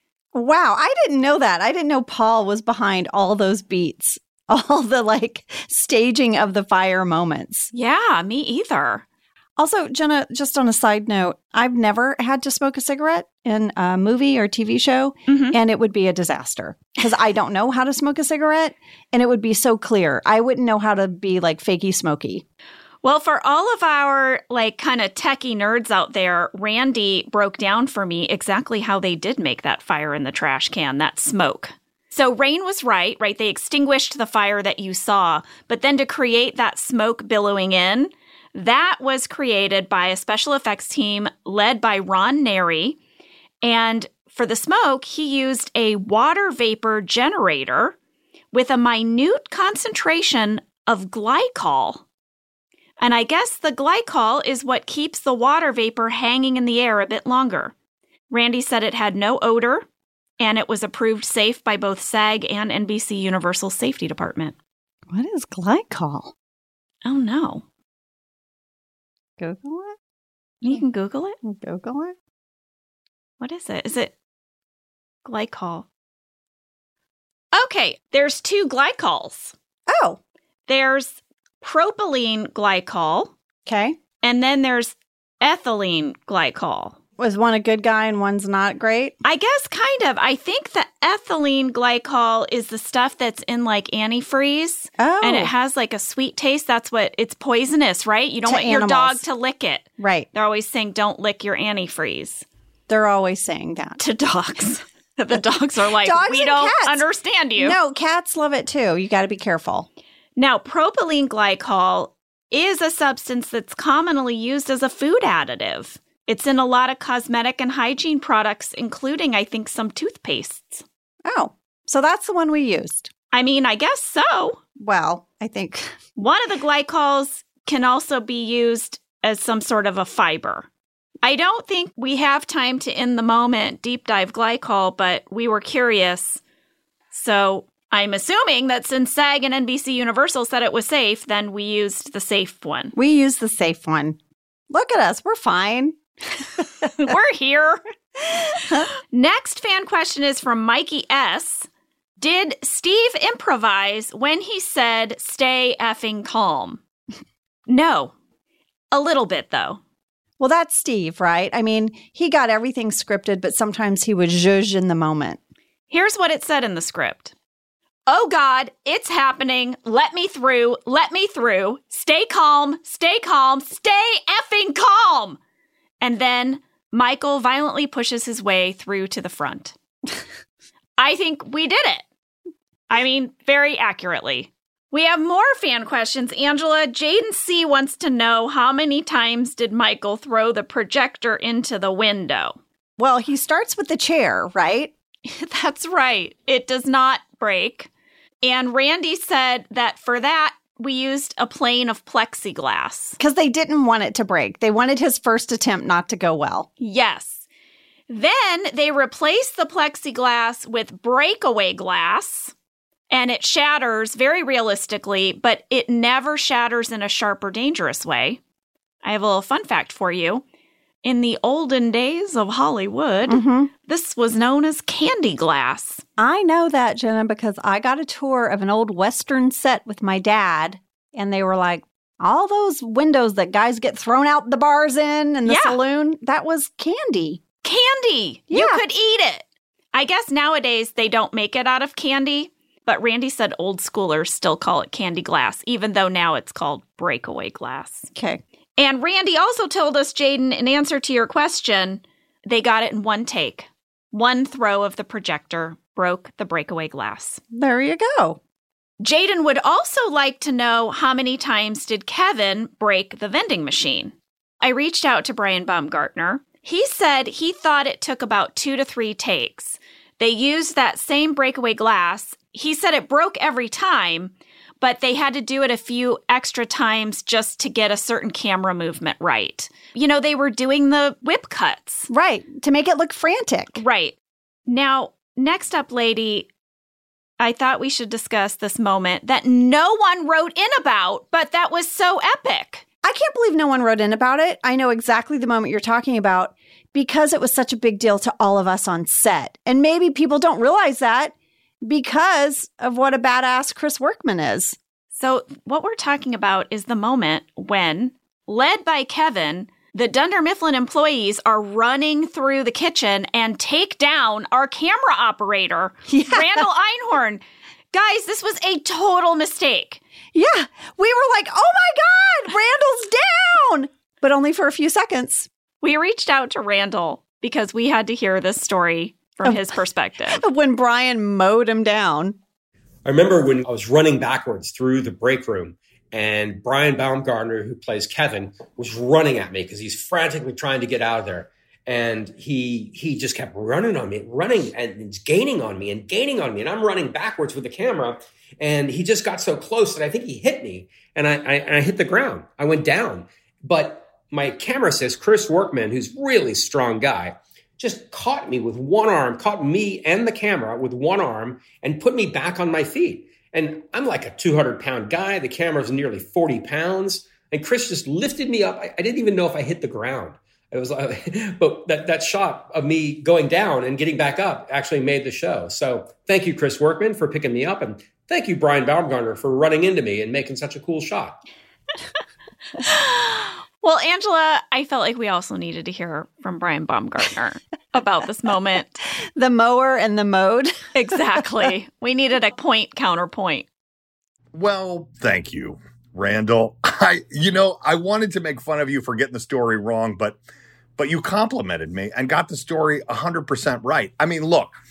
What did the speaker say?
Wow, I didn't know that. I didn't know Paul was behind all those beats, all the like staging of the fire moments. Yeah, me either. Also, Jenna, just on a side note, I've never had to smoke a cigarette in a movie or TV show, Mhm. and it would be a disaster because I don't know how to smoke a cigarette, and it would be so clear. I wouldn't know how to be like fakey smoky. Well, for all of our like kind of techie nerds out there, Randy broke down for me exactly how they did make that fire in the trash can, that smoke. So Rainn was right, right? They extinguished the fire that you saw, but then to create that smoke billowing in, That was created by a special effects team led by Ron Neri. And for the smoke, he used a water vapor generator with a minute concentration of glycol. And I guess the glycol is what keeps the water vapor hanging in the air a bit longer. Randy said it had no odor and it was approved safe by both SAG and NBC Universal Safety Department. What is glycol? Oh no. Google it. You can Google it. Google it. What is it? Is it glycol? Okay, there's two glycols. Oh, There's propylene glycol, okay. and then there's ethylene glycol. Was one a good guy and one's not great? I guess kind of. I think the ethylene glycol is the stuff that's in like antifreeze. Oh, And it oh. has like a sweet taste. That's what it's poisonous, right? You don't want your dog to lick it. right. They're always saying, don't lick your antifreeze They're always saying that. to dogs. the dogs are like, Dogs we don't cats. understand you. No, cats love it too. You got to be careful. Now, propylene glycol is a substance that's commonly used as a food additive. It's in a lot of cosmetic and hygiene products, including, I think, some toothpastes. Oh, so that's the one we used. I mean, I guess so. Well, I think One of the glycols can also be used as some sort of a fiber. I don't think we have time to, in the moment, deep dive glycol, but we were curious. So I'm assuming that since SAG and NBC Universal said it was safe, then we used the safe one. we used the safe one. Look at us. We're fine. We're here. Next fan question is from Mikey S. Did Steve improvise when he said, stay effing calm? No. A little bit, though. Well, that's Steve, right? I mean, he got everything scripted, but sometimes he would zhuzh in the moment. Here's what it said in the script Oh God, it's happening. Let me through. Let me through. Stay calm. Stay calm. Stay effing calm. And then Michael violently pushes his way through to the front. I think we did it. I mean, very accurately. We have more fan questions. Angela, Jaden C wants to know how many times did Michael throw the projector into the window? Well, he starts with the chair, right? That's right. It does not break. And Randy said that for that, we used a plane of plexiglass. Because they didn't want it to break. They wanted his first attempt not to go well. Yes. Then they replaced the plexiglass with breakaway glass, and it shatters very realistically, but it never shatters in a sharp or dangerous way. I have a little fun fact for you. In the olden days of Hollywood, Mm-hmm. this was known as candy glass. I know that, Jenna, because I got a tour of an old Western set with my dad, and they were like, all those windows that guys get thrown out the bars in and the Yeah. saloon, that was candy. candy. You could eat it. I guess nowadays they don't make it out of candy, but Randy said old schoolers still call it candy glass, even though now it's called breakaway glass. Okay. And Randy also told us, Jaden, in answer to your question, they got it in one take. One throw of the projector broke the breakaway glass. There you go. Jaden would also like to know how many times did Kevin break the vending machine? I reached out to Brian Baumgartner. He said he thought it took about two to three takes. They used that same breakaway glass. He said it broke every time, but they had to do it a few extra times just to get a certain camera movement right. You know, they were doing the whip cuts. Right. To make it look frantic. Right. Now, next up, lady, I thought we should discuss this moment that no one wrote in about, but that was so epic. I can't believe no one wrote in about it. I know exactly the moment you're talking about because it was such a big deal to all of us on set. And maybe people don't realize that because of what a badass Chris Workman is. So, what we're talking about is the moment when, led by Kevin, the Dunder Mifflin employees are running through the kitchen and take down our camera operator, Randall Einhorn. Guys, this was a total mistake. Yeah, we were like, oh my God, Randall's down, but only for a few seconds. We reached out to Randall because we had to hear this story from his perspective. When Brian mowed him down. I remember when I was running backwards through the break room and Brian Baumgartner, who plays Kevin, was running at me because he's frantically trying to get out of there. And he he just kept running on me, running and he's gaining on me and gaining on me. And I'm running backwards with the camera. And he just got so close that I think he hit me. And I, I, and I hit the ground. I went down. But my camera says Chris Workman, who's really strong guy, just caught me with one arm, caught me and the camera with one arm, and put me back on my feet. And I'm like a 200 pound guy. The camera's nearly 40 pounds. And Chris just lifted me up. I, I didn't even know if I hit the ground. It was like, but that, that shot of me going down and getting back up actually made the show. So thank you, Chris Workman, for picking me up. And thank you, Brian Baumgartner, for running into me and making such a cool shot. well, Angela, I felt like we also needed to hear from Brian Baumgartner about this moment. the mower and the mode. exactly. We needed a point counterpoint. Well, thank you, Randall. I, you know, I wanted to make fun of you for getting the story wrong, but, but you complimented me and got the story 100% right. I mean, look,